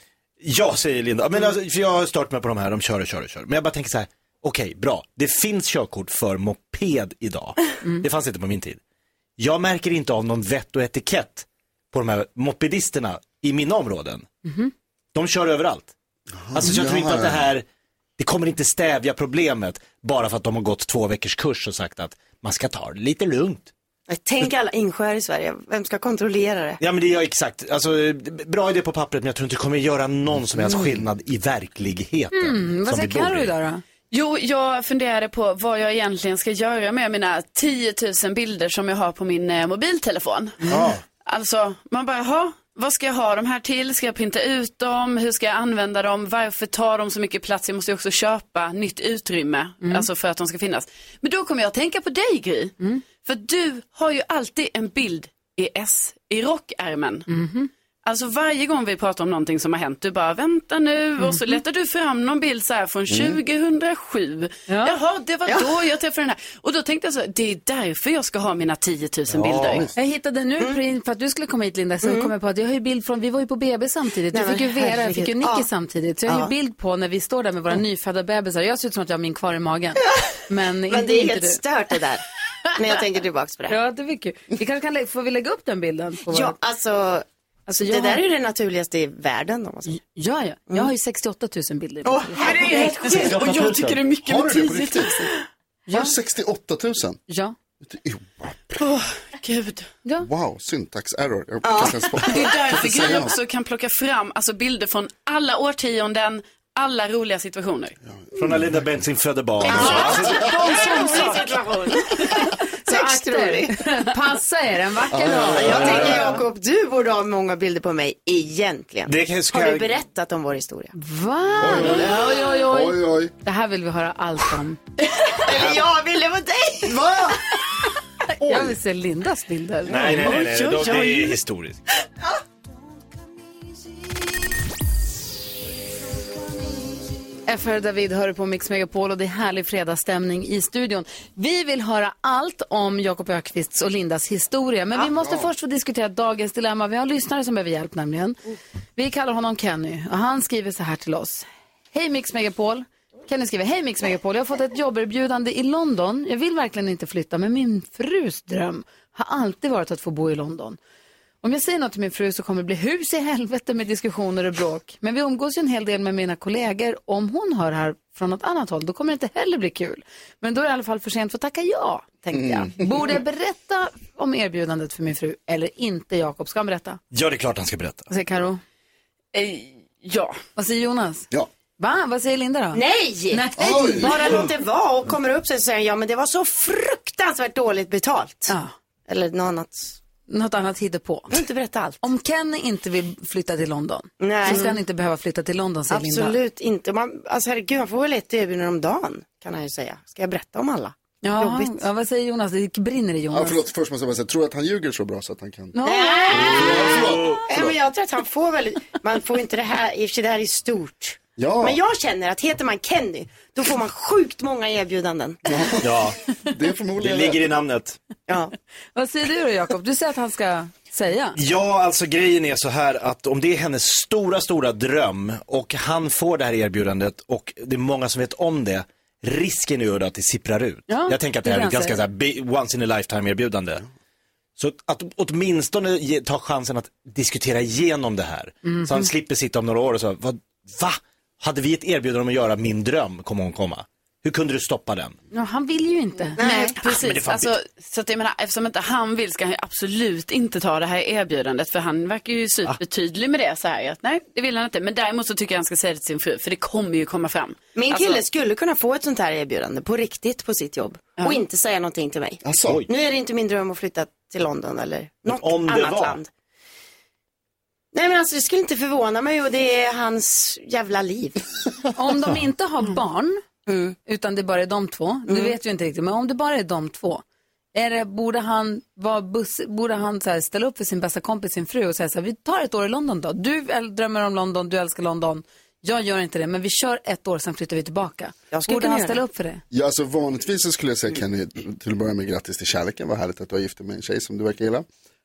Ja, säger Linda. Men alltså, för jag har stört mig på de här, de kör och kör och kör. Men jag bara tänker så här, okej, bra. Det finns körkort för moped idag. Det fanns inte på min tid. Jag märker inte av någon vett och etikett på de här mopedisterna i mina områden. De kör överallt. Alltså, så jag tror inte att det här, det kommer inte stävja problemet bara för att de har gått två veckors kurs och sagt att man ska ta det lite lugnt. Tänk alla insjöar i Sverige. Vem ska kontrollera det? Ja men det är jag exakt, alltså eh, bra idé på pappret men jag tror inte det kommer göra någon som helst skillnad i verkligheten. Mm, vad som säger vi bor Carro i. idag då? Jo, jag funderade på vad jag egentligen ska göra med mina 10 000 bilder som jag har på min eh, mobiltelefon. Ja. Alltså, man bara, jaha, vad ska jag ha dem här till? Ska jag printa ut dem? Hur ska jag använda dem? Varför tar de så mycket plats? Jag måste ju också köpa nytt utrymme, alltså för att de ska finnas. Men då kommer jag att tänka på dig, Gry. För du har ju alltid en bild i S, i rockärmen. Alltså varje gång vi pratar om någonting som har hänt, du bara vänta nu och så letar du fram någon bild så här från 2007. Jaha, det var då jag träffade den här. Och då tänkte jag så här, det är därför jag ska ha mina 10 000 bilder. Jag hittade nu, Mm. print för att du skulle komma hit Linda, så kom jag på att jag har ju bild från, vi var ju på BB samtidigt, du Nej, men fick ju Vera, jag herregud. fick ju Nicky Ja. samtidigt. Så jag har ju Ja. Mm. bild på när vi står där med våra nyfödda bebisar, jag ser ut som att jag har min kvar i magen. Men, Men det är inte helt du. stört det där. när jag tänker tillbaka på det. Ja, det var kul. Vi kanske kan lä- får vi lägga upp den bilden? På Ja, alltså, alltså det där är ju det naturligaste i världen. Om man säger. Ja, ja. Jag har ju 68 000 bilder. Åh, men det är helt sjukt. Och jag tycker det är mycket Har med du det på 10 000. riktigt? Har du 68 000? Ja. Åh, gud. Wow, syntax error. Jag kan inte ens få- Det är kan inte därför säga Gry något. också kan plocka fram alltså, bilder från alla årtionden, alla roliga situationer. Från när Linda Bengtzing födde barn. Alltså, De som rolig sa- Så akter, passa er en vacker dag. Jag tänker Jakob, du borde ha många bilder på mig egentligen. Det kan- ska Har du jag- berättat om vår historia? Va? Oj, oj, oj. Det här vill vi höra allt om. Eller jag ville vara dig! Va? Jag vill se Lindas bilder. Nej, nej, nej, nej. Oj, oj, Det oj. är historiskt. FR David hör på Mix Megapol och det är härlig fredagsstämning i studion. Vi vill höra allt om Jakob Ökvists och Lindas historia. Men vi måste först få diskutera dagens dilemma. Vi har en lyssnare som behöver hjälp nämligen. Vi kallar honom Kenny och han skriver så här till oss. Hej Mix Megapol. Kenny skriver, hej Mix Megapol. Jag har fått ett jobberbjudande i London. Jag vill verkligen inte flytta men min frus dröm har alltid varit att få bo i London. Om jag säger något till min fru så kommer det bli hus i helvete med diskussioner och bråk. Men vi umgås ju en hel del med mina kollegor. Om hon hör här från något annat håll, då kommer det inte heller bli kul. Men då är det i alla fall för sent för att tacka ja, tänkte jag. Borde jag berätta om erbjudandet för min fru eller inte, Jakob? Ska han berätta? Ja, det är klart han ska berätta. Vad säger Karo? Eh, ja. Vad säger Jonas? Ja. Va? Vad säger Linda då? Nej! Nej! Bara låt det vara och kommer upp sig och säger ja men det var så fruktansvärt dåligt betalt. Eller något annat. Något annat hittepå. Jag inte berätta allt. Om Kenny inte vill flytta till London Nej. så ska han inte behöva flytta till London, säger Linda. Absolut inte. Man, alltså herregud, man får väl ett erbjudande om dagen kan han ju säga. Ska jag berätta om alla? Ja, Jobbigt. ja, vad säger Jonas? Det brinner i Ja, Jonas. förlåt, först måste jag bara säga, tror du att han ljuger så bra så att han kan? Nej, men jag tror att han får väl, man får inte det här, i och för sig det här är stort. Ja. Men jag känner att heter man Kenny, då får man sjukt många erbjudanden. Ja, det är förmodligen Det ligger i namnet. Ja. Vad säger du då, Jakob? Du säger att han ska säga. Ja, alltså grejen är så här att om det är hennes stora, stora dröm och han får det här erbjudandet och det är många som vet om det, risken är ju då att det sipprar ut. Ja, jag tänker att det det här är är det ett han ganska så här, bi- once in a lifetime erbjudande. Så att- att åtminstone ge, ta chansen att diskutera igenom det här. Mhm. Så han slipper sitta om några år och säga, vad, va? Hade vi ett erbjudande om att göra min dröm, kommer hon komma. Hur kunde du stoppa den? Ja, han vill ju inte. Nej, men det är precis. fan Alltså, så att jag menar, eftersom inte han vill ska han ju absolut inte ta det här erbjudandet. För han verkar ju supertydlig med det. Så här, att, nej, det vill han inte. Men däremot så tycker jag han ska säga det till sin fru. För det kommer ju komma fram. Min Alltså- kille skulle kunna få ett sånt här erbjudande på riktigt på sitt jobb och inte säga någonting till mig. Asså. Oj. Nu är det inte min dröm att flytta till London eller Men något om det annat var? land. Nej men alltså det skulle inte förvåna mig och det är hans jävla liv. Om Mm. de inte har barn, utan det bara är de två, det vet vi inte riktigt, men om det bara är de två, är det, borde han, var buss, borde han så här ställa upp för sin bästa kompis, sin fru och säga så här, vi tar ett år i London då. Du äl- drömmer om London, du älskar London. Jag gör inte det, men vi kör ett år, sen flyttar vi tillbaka. skulle Borde kunna han göra ställa det. upp för det? Ja, alltså vanligtvis så skulle jag säga Kenny, till att börja med grattis till kärleken, vad härligt att du har gift dig med en tjej som du verkar gilla.